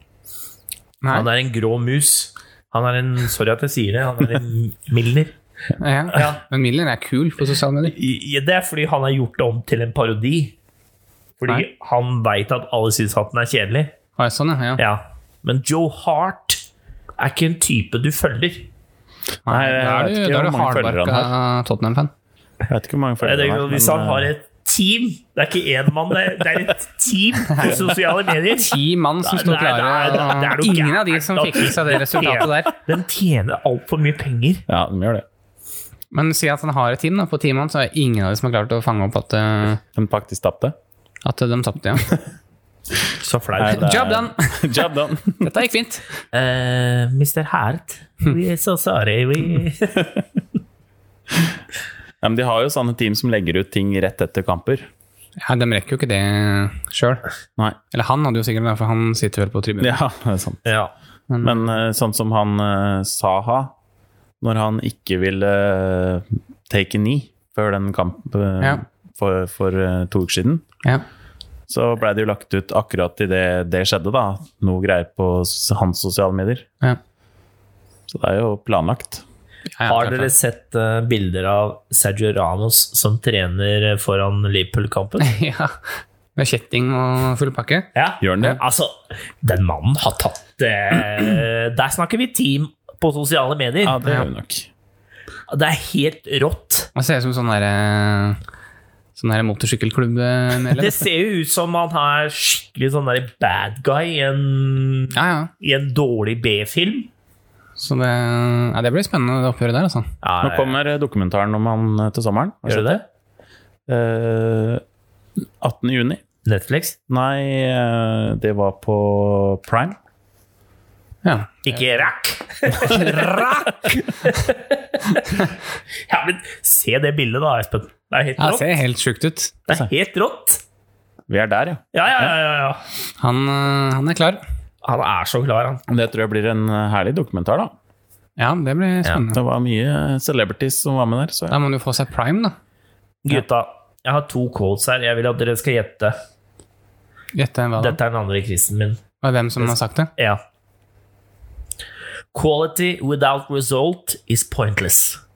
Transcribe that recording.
Nei. Han er en grå mus. Han er en Sorry at jeg sier det, han er en Milner. Ja. Men Milner er kul på sosiale medier. I- Det er fordi han har gjort det om til en parodi. Fordi Nei. han veit at alle syns at den er kjedelig. Ah, sånn, ja. ja. Ja. Men Joe Hart er ikke en type du følger. Nei, Nei, jeg da er vet du, ikke da er hvor du mange følgere han hardbarka Tottenham-fan. Jeg vet ikke hvor mange Det følgere er, han har, hvis men, han har eh, et team Det er ikke én mann, det er- det er et team på sosiale medier. Ti mann som står Nei, nei, nei, klare, det er og noe ingen av de gærent, som da. fikk med seg det resultatet der. Den tjener altfor mye penger. Ja, de gjør det. Men si at han har et team, da. På ti mann så er ingen av de som har klart å fange opp at, eh, De faktisk tapte. at de tapte igjen. Så Nei, flaut. det er- Job done! Job done! Dette gikk fint. Eh, Mr. Hart, we are so sorry. We... Ja, men de har jo sånne team som legger ut ting rett etter kamper. Ja, de rekker jo ikke det sjøl. Nei. Eller han hadde jo sikkert det, for han sitter vel på tribunen. Ja, det er sant. Ja. Men eh, sånn som han eh, Saha, når han ikke ville eh, take a knee før den kampen Ja. for, for eh, to uker siden, Ja. så blei det jo lagt ut akkurat idet det skjedde, da. Noe greier på s- hans sosiale medier. Ja. Så det er jo planlagt. Ja, Har klart dere det. sett eh, bilder av Sergio Ramos som trener foran Liverpool-kampen? Ja. Med kjetting og full pakke. Ja. Gjør han det? Altså, den mannen har tatt eh, Der snakker vi team på sosiale medier. Ja, det gjør vi nok. Det er helt rått. Han ser ut som sånn derre Sånn her motorsykkelklubb-medlem. Det ser jo ut som han er skikkelig sånn der bad guy i en, Ja, ja. i en dårlig B-film. Så det, ja, det blir spennende, det oppgjøret der, altså. Ja, Nå kommer dokumentaren om han eh, til sommeren. Har du Gjør du det? sett det? Eh, 18. juni. Netflix? Nei, eh, det var på Prime. Ja. Ikke rakk! rakk! ja, men se det bildet, da, Espen. Det er helt ja altså. det rått. ser helt sjukt ut. Det er helt rått. Vi er der, ja. Ja, ja, ja, ja, ja. Han, øh, han er klar. Han er så klar, han. Det tror jeg blir en eh, herlig dokumentar, da. Ja, det blir spennende. Det var mye celebrities som var med der. Så Da må han jo få seg prime, da. Gutta, jeg har to quotes her. Jeg vil at dere skal gjette. Gjette hva da? Dette er den andre krisen min. Og hvem som har sagt det? Ja. Quality without result is pointless.